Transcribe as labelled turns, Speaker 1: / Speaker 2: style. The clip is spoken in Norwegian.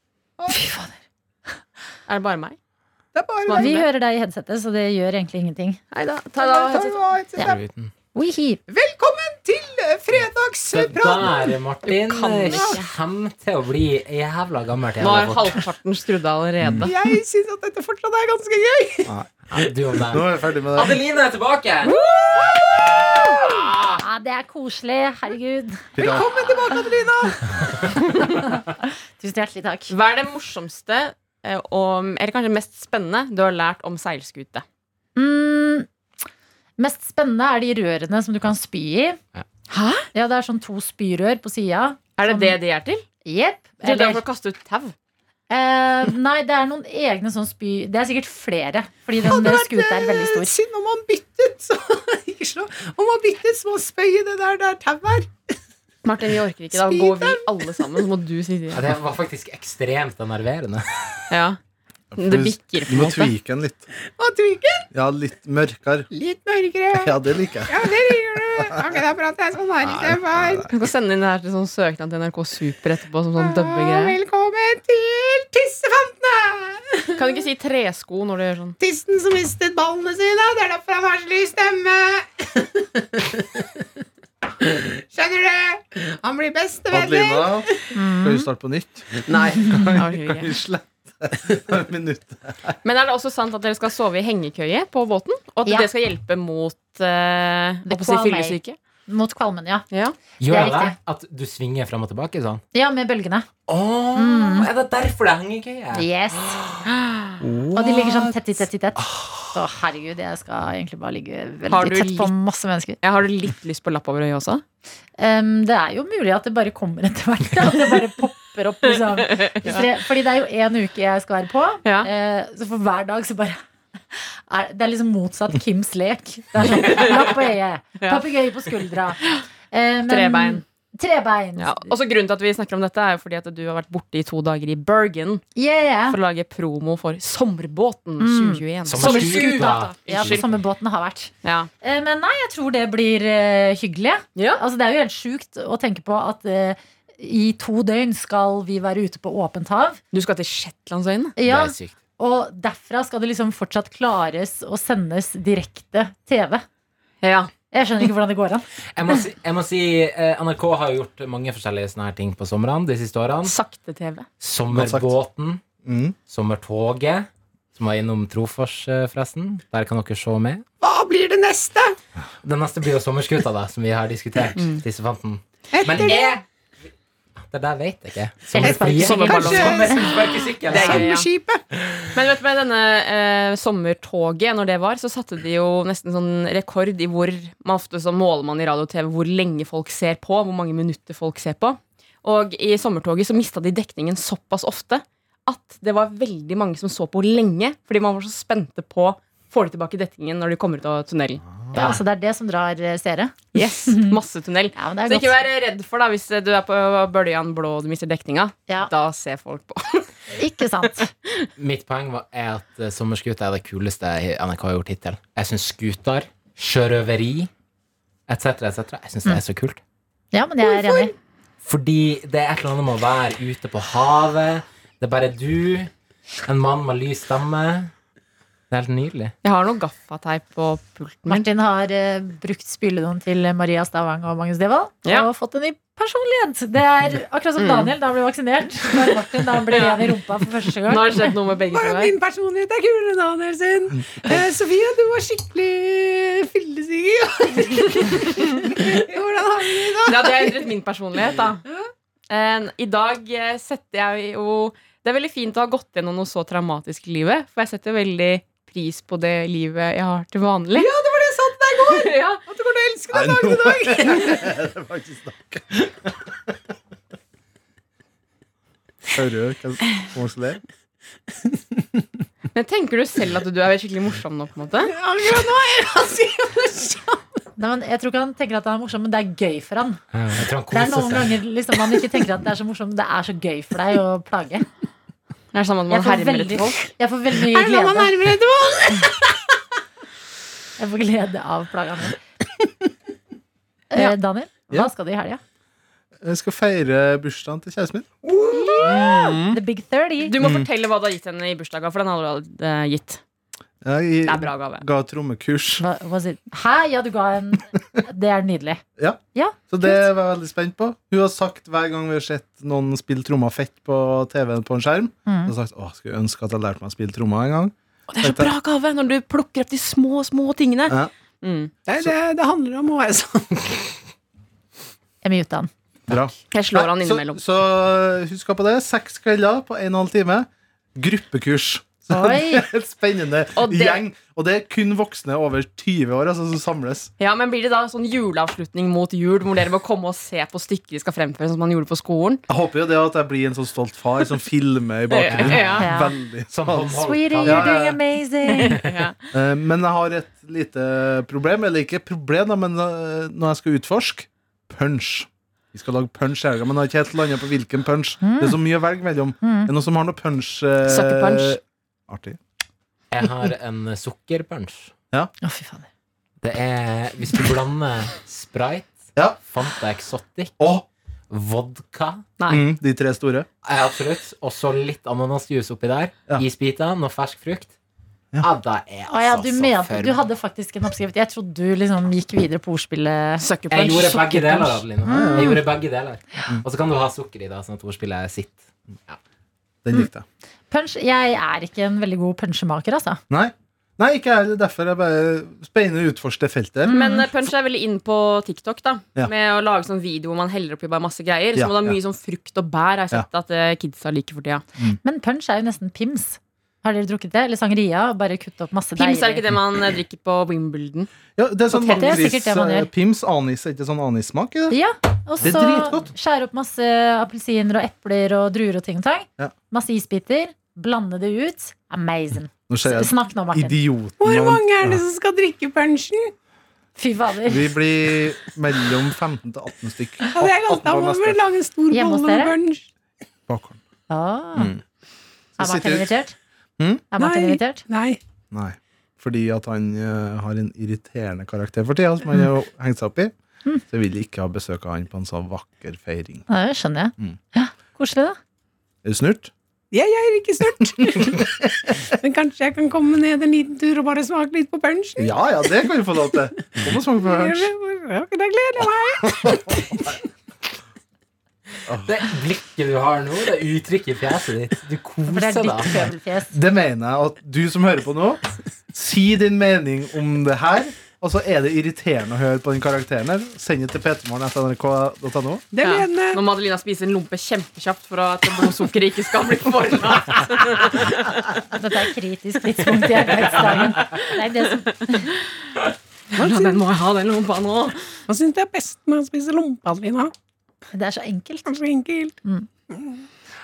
Speaker 1: Fy fader.
Speaker 2: Er det bare meg?
Speaker 3: Det er bare
Speaker 2: Smart.
Speaker 1: Vi hører deg i headsetet, så det gjør egentlig ingenting.
Speaker 2: Nei da.
Speaker 3: Ta
Speaker 2: Ta da.
Speaker 3: det av headsetet.
Speaker 4: Prøv ut den.
Speaker 1: Wihi.
Speaker 3: Velkommen til eh,
Speaker 4: Se
Speaker 3: fredagsprat!
Speaker 4: der, Martin.
Speaker 2: kan ikke.
Speaker 4: Kjem til å bli jævla gammel til
Speaker 2: Nå er
Speaker 4: jævla fort.
Speaker 2: halvparten skrudd av allerede.
Speaker 3: Jeg syns at dette fortsatt er ganske gøy.
Speaker 4: Ja, Du og meg.
Speaker 5: Nå er vi ferdig med det.
Speaker 4: Adeline er tilbake!
Speaker 1: Ja, det er koselig. Herregud.
Speaker 5: Pirat.
Speaker 3: Velkommen tilbake, Adelina.
Speaker 1: Tusen hjertelig takk.
Speaker 2: Hva er det morsomste eh, om, eller kanskje mest spennende du har lært om seilskute?
Speaker 1: Mm, mest spennende er de rørene som du kan spy i.
Speaker 4: Ja.
Speaker 1: Hæ? Ja, det er sånn to spyrør på sida.
Speaker 2: Er det
Speaker 1: Som-
Speaker 2: det de er til?
Speaker 1: Jepp.
Speaker 2: Til
Speaker 1: Eller-
Speaker 2: for å kaste ut tau?
Speaker 1: Eh, nei, det er noen egne sånn spy... Det er sikkert flere, fordi den der skuta er veldig stor.
Speaker 3: Eh, Synd om han byttet, så ikke slå. Om han byttet, så må han spøye det der der tau er.
Speaker 2: Martin, vi orker ikke. Da
Speaker 3: Spyd
Speaker 2: går vi alle sammen, så må du si
Speaker 4: Ja,
Speaker 2: det.
Speaker 4: det var faktisk ekstremt enerverende.
Speaker 2: Ja. Det
Speaker 5: Du
Speaker 2: bikker på en
Speaker 5: må
Speaker 2: måte.
Speaker 5: tweake den litt.
Speaker 3: Og tviken
Speaker 5: Ja, litt mørkere.
Speaker 3: litt mørkere.
Speaker 5: Ja, det liker jeg.
Speaker 3: Ja, det liker du. Ok, det er bra at det er sånn her. Det er fint.
Speaker 2: Du kan sende inn det her til sånn søknad til NRK Super etterpå. Som sånn
Speaker 3: Og
Speaker 2: dubbegreier.
Speaker 3: Velkommen til tissefantene.
Speaker 2: Kan du ikke si tresko når du gjør sånn?
Speaker 3: Tissen som mistet ballene sine. Det er derfor han har så lys stemme. Skjønner du? Han blir bestevenner.
Speaker 5: Adelina, kan
Speaker 2: Mm.
Speaker 5: vi starte på nytt?
Speaker 4: Nei.
Speaker 2: Jeg orker
Speaker 5: Kan vi
Speaker 2: ikke.
Speaker 5: slette minuttet?
Speaker 2: Men er det også sant at dere skal sove i hengekøye på båten? Og at
Speaker 1: Ja.
Speaker 2: det skal hjelpe mot eh,
Speaker 1: The
Speaker 2: hva skal jeg si,
Speaker 1: qualm, eh.
Speaker 2: fyllesyke?
Speaker 1: Mot kvalmen, ja.
Speaker 2: Ja.
Speaker 1: Det
Speaker 4: Gjør
Speaker 1: er
Speaker 4: det
Speaker 1: riktig.
Speaker 4: at du svinger fram og tilbake sånn?
Speaker 1: Ja, med bølgene.
Speaker 4: Åh,
Speaker 1: Mm.
Speaker 4: Er det derfor det er hengekøye?
Speaker 1: Yes. Og de ligger sånn tett i tett i tett. Så herregud, jeg skal egentlig bare ligge
Speaker 2: Har
Speaker 1: veldig
Speaker 2: du
Speaker 1: tett på
Speaker 2: litt-
Speaker 1: masse mennesker.
Speaker 2: Jeg har litt lyst på lapp over øyet også.
Speaker 1: Em, det er jo mulig at det bare kommer etter hvert. At det bare popper opp, liksom. Hvis dere- Fordi det er jo én uke jeg skal være på,
Speaker 2: Ja.
Speaker 1: eh, så for hver dag så bare er, Det er liksom motsatt Kims lek. Det er sånn lapp på øyet,
Speaker 2: Ja.
Speaker 1: papegøye på skuldra. Eh, men-
Speaker 2: Trebein.
Speaker 1: Trebein.
Speaker 2: Ja. Også grunnen til at vi snakker om dette, er jo fordi at du har vært borte i to dager i Bergen
Speaker 1: Yeah, yeah.
Speaker 2: for å lage promo for Sommerbåten
Speaker 1: Mm.
Speaker 2: 2021.
Speaker 4: Sommer- Sommerskuta.
Speaker 1: Ja, for
Speaker 2: Unnskyld.
Speaker 1: sommerbåten har vært.
Speaker 2: Ja.
Speaker 1: Eh, Men nei, jeg tror det blir eh, hyggelig. jeg.
Speaker 2: Ja.
Speaker 1: Altså, det er jo helt sjukt å tenke på at eh, i to døgn skal vi være ute på åpent hav.
Speaker 2: Du skal til Shetlandsøyene?
Speaker 1: Ja,
Speaker 4: Det er sykt.
Speaker 1: og derfra skal det liksom fortsatt klares å sendes direkte TV.
Speaker 2: Ja.
Speaker 1: Jeg skjønner ikke hvordan det går an.
Speaker 4: Jeg må si, jeg må si eh, NRK har jo gjort mange forskjellige sånne her ting på somrene de siste årene.
Speaker 2: Sakte-TV.
Speaker 4: Sommerbåten.
Speaker 5: Mm.
Speaker 4: Sommertoget, som var innom Trofors, eh, forresten. Der kan dere se med.
Speaker 3: Hva blir det neste?
Speaker 4: Den neste blir jo Sommerskuta, da, som vi har diskutert. Tissefanten. Men
Speaker 3: Etter det?
Speaker 4: jeg Det der vet jeg ikke.
Speaker 1: Sommerfrie.
Speaker 2: Sommerballong.
Speaker 3: Kanskje-
Speaker 4: Sommersparkesykkel. altså.
Speaker 2: Det er gøy.
Speaker 3: Sommerskipet.
Speaker 2: Men vet du, med denne eh, sommertoget, når det var, så satte de jo nesten sånn rekord i hvor man ofte så måler man i radio og TV hvor lenge folk ser på, hvor mange minutter folk ser på. Og i sommertoget så mista de dekningen såpass ofte at det var veldig mange som så på lenge, fordi man var så spente på Får de tilbake dekningen når de kommer ut av tunnelen?
Speaker 1: Ja, altså, det er det som drar eh, seere.
Speaker 2: Yes, Masse tunnel.
Speaker 1: Ja, men det
Speaker 2: Så
Speaker 1: er
Speaker 2: ikke
Speaker 1: godt.
Speaker 2: vær redd for da hvis du er på bøljan blå og du mister dekninga.
Speaker 1: Ja,
Speaker 2: Da ser folk på.
Speaker 1: ikke sant.
Speaker 4: Mitt poeng var, er at eh, Sommerskuta er det kuleste NRK har gjort hittil. Jeg syns skuter, sjørøveri etc., etc. Jeg syns det er så kult.
Speaker 1: Ja, men jeg er enig.
Speaker 4: Fordi det er et eller annet med å være ute på havet. Det er bare du, en mann med lys stemme. Det er helt nydelig.
Speaker 2: Jeg har noe gaffateip på pulten min.
Speaker 1: Martin har eh, brukt spyledoen til Maria Stavang og Magnus Devold
Speaker 2: Ja. Mm.
Speaker 1: og fått en ny personlighet. Det er akkurat som Daniel da han ble vaksinert. Da er Martin da han ble ren i rumpa for første
Speaker 2: Nå
Speaker 1: gang.
Speaker 2: har det skjedd noe med begge
Speaker 3: Bare
Speaker 2: to
Speaker 3: at
Speaker 2: her.
Speaker 3: min personlighet er kulere enn Daniel sin. Eh, Sofie, du var skikkelig fyllesyk. Hvordan har du det i dag?
Speaker 2: Ja, det er litt min personlighet, da. En, I dag eh, setter jeg jo Det er veldig fint å ha gått gjennom noe så traumatisk i livet, for jeg setter veldig pris på det livet jeg har til vanlig. Ja, det var det jeg sa til deg i går! ja.
Speaker 3: At du kommer til å elske
Speaker 5: Nei,
Speaker 3: deg dagen i
Speaker 5: nå
Speaker 3: dag.
Speaker 5: er det faktisk nok. Hører du hva folk ler?
Speaker 2: Men tenker du selv at du er skikkelig morsom nå, på en måte?
Speaker 3: Akkurat nå er jeg ganske morsom.
Speaker 1: Nei, men jeg tror ikke han tenker at han er morsom, men det er gøy for han.
Speaker 4: Jeg tror han
Speaker 1: Det er
Speaker 4: koser
Speaker 1: noen
Speaker 4: seg.
Speaker 1: ganger liksom, man ikke tenker at det er så morsomt, men det er så gøy for deg å plage.
Speaker 2: Det er sånn at
Speaker 1: Jeg
Speaker 2: man
Speaker 1: får
Speaker 2: hermer
Speaker 1: veldig,
Speaker 2: etter folk.
Speaker 1: jeg får veldig mye
Speaker 3: Er det noe man
Speaker 1: glede,
Speaker 3: nærmer etterpå?
Speaker 1: jeg får glede av plaga mi.
Speaker 2: Ja.
Speaker 1: Eh, Daniel,
Speaker 5: Ja.
Speaker 1: hva skal du i helga?
Speaker 5: Jeg skal feire bursdagen til kjæresten min.
Speaker 1: The Big 30.
Speaker 2: Du må fortelle hva du har gitt henne i bursdagen, for den har du allerede gitt.
Speaker 5: Jeg
Speaker 2: Det er bra gave.
Speaker 5: ga trommekurs.
Speaker 1: Hva, hva sier- Hæ? Ja, du ga en Det er nydelig.
Speaker 5: Så det var jeg veldig spent på. Hun har sagt hver gang vi har sett noen spille trommer fett på TV-en på en skjerm,
Speaker 1: Mm.
Speaker 5: Hun har sagt, åh, skulle ønske at jeg lærte meg å spille trommer en gang.
Speaker 2: Og det er så bra gave når du plukker opp de små, små tingene.
Speaker 5: Ja.
Speaker 2: Mm.
Speaker 3: Det, det, det handler om å være sånn.
Speaker 1: Jeg må mute han.
Speaker 5: Bra.
Speaker 2: Jeg slår han
Speaker 5: Nei,
Speaker 2: innimellom.
Speaker 5: Så, så husk på det. Seks kvelder på en og en halv time. Gruppekurs. Så
Speaker 1: Oi.
Speaker 5: det er et spennende
Speaker 2: Og det-
Speaker 5: gjeng. Og det er kun voksne over 20 år altså, som samles.
Speaker 2: Ja, men Blir det da sånn juleavslutning mot jul, hvor dere må komme og se på stykker de skal fremføre, sånn som man gjorde på skolen?
Speaker 5: Jeg håper jo det at jeg blir en sånn stolt far som filmer i bakgrunnen.
Speaker 2: Ja.
Speaker 1: Ja.
Speaker 5: Veldig
Speaker 4: Som håndholdt.
Speaker 1: Sweetie,
Speaker 5: Ja,
Speaker 1: you're
Speaker 5: ja, ja.
Speaker 1: doing amazing.
Speaker 2: Ja.
Speaker 5: Eh, Men jeg har et lite problem, eller ikke problem, da, men eh, når jeg skal utforske punch. Vi skal lage punch i helga, men jeg har ikke helt landa på hvilken punch. Det
Speaker 2: Mm.
Speaker 5: er så mye å velge mellom. Er det noen som har noe punch? eh,
Speaker 2: Sokkepunch.
Speaker 5: Artig.
Speaker 4: Jeg har en sukkerpunch.
Speaker 1: Å, fy faen.
Speaker 4: Det er hvis du blander Sprite,
Speaker 5: Ja.
Speaker 4: Fanta Exotic,
Speaker 5: Å,
Speaker 4: vodka
Speaker 2: Nei.
Speaker 5: mm, de tre store.
Speaker 4: eh, Absolutt. Og så litt ananasjuice oppi der.
Speaker 5: Ja.
Speaker 4: Isbiter, noe fersk frukt.
Speaker 5: Ja.
Speaker 4: Ja, det er
Speaker 1: Å, ja, du,
Speaker 4: så
Speaker 1: mente,
Speaker 4: for-
Speaker 1: du hadde faktisk en oppskrift. Jeg trodde du liksom gikk videre på ordspillet.
Speaker 2: Sucker
Speaker 4: Jeg
Speaker 2: punch.
Speaker 4: gjorde begge deler,
Speaker 1: Sukkerpunch.
Speaker 4: Adeline. Jeg gjorde begge deler. Og så kan du ha sukker i, da, sånn at ordspillet sitt.
Speaker 1: Mm.
Speaker 5: Den likte jeg.
Speaker 1: Punch, Jeg er ikke en veldig god punchemaker, altså.
Speaker 5: Nei, Nei ikke jeg heller. Derfor jeg bare spennende å utforske det feltet.
Speaker 1: Mm.
Speaker 2: Men eh, Punch er veldig inn på TikTok, da
Speaker 5: Ja.
Speaker 2: med å lage sånn video hvor man heller oppi bare masse greier.
Speaker 5: Ja,
Speaker 2: Som det er
Speaker 5: ja.
Speaker 2: mye sånn frukt og bær har jeg sett at eh, kidsa liker for tida.
Speaker 1: Men punch er jo nesten pims. Har dere drukket det? Eller sangria? og Bare kutt opp masse
Speaker 2: Pims er
Speaker 1: deig.
Speaker 2: ikke det man eh, drikker på Wimbledon.
Speaker 5: Ja, det er sånn
Speaker 2: Potet
Speaker 1: er sikkert
Speaker 5: makris,
Speaker 1: det man
Speaker 5: eh,
Speaker 1: gjør.
Speaker 5: pims, anis, er ikke sånn anissmak i det?
Speaker 1: Ja, og
Speaker 5: Det er
Speaker 1: så
Speaker 5: dritgodt.
Speaker 1: skjære opp masse appelsiner og epler og druer og ting og tang.
Speaker 5: Ja.
Speaker 1: Masse isbiter. Blande det ut. Amazing.
Speaker 5: Nå ser jeg
Speaker 1: Snakk nå, Martin.
Speaker 5: idioten.
Speaker 3: Hvor
Speaker 5: av-
Speaker 3: mange er det som skal drikke punchen?
Speaker 1: Fy fader.
Speaker 5: Vi blir mellom 15 til 18 stykk.
Speaker 3: Ja, det er ganske, da må vi lage en stor
Speaker 1: Hjemme hos
Speaker 3: bolle med
Speaker 1: dere?
Speaker 3: punch.
Speaker 5: Bakhånd.
Speaker 1: Ah.
Speaker 5: Mm. Så
Speaker 1: Er Martin
Speaker 5: sitter-
Speaker 1: invitert?
Speaker 5: Mm?
Speaker 1: Er Martin
Speaker 3: Nei.
Speaker 1: invitert?
Speaker 3: Nei.
Speaker 5: Nei. Fordi at han eh, har en irriterende karakter for tida, som han har
Speaker 1: Mm.
Speaker 5: hengt seg opp i. Så jeg vil ikke ha besøk av han på en sånn vakker feiring.
Speaker 1: Nei, det skjønner jeg.
Speaker 5: Mm.
Speaker 1: Ja, Koselig, da.
Speaker 5: Er du snurt?
Speaker 3: Jeg, jeg er ikke snurt. Men kanskje jeg kan komme ned en liten tur og bare smake litt på punchen?
Speaker 5: Ja ja, det kan du få lov til. Kom og smake på punch.
Speaker 3: Ja, Da gleder jeg meg.
Speaker 4: Det blikket du har nå, det uttrykket i fjeset ditt, du
Speaker 1: For det
Speaker 4: koser
Speaker 1: er ditt
Speaker 4: deg.
Speaker 1: pøbelfjes.
Speaker 5: Det mener jeg at du som hører på nå, si din mening om det her. Og så er det irriterende å høre på den karakteren her. Send det til p3morgen.nrk.no.
Speaker 3: Det
Speaker 2: Ja.
Speaker 3: gleder jeg
Speaker 2: Når Madelina spiser en lompe kjempekjapt for at blodsukkeret ikke skal bli for lavt.
Speaker 1: Dette er kritisk tidspunkt i arbeidsdagen. Det er det som
Speaker 2: Ja, den må jeg ha, den lompa nå.
Speaker 3: Hva syns du er best med å spise lompe, Adelina?
Speaker 1: Det er så enkelt.
Speaker 3: Kanskje enkelt.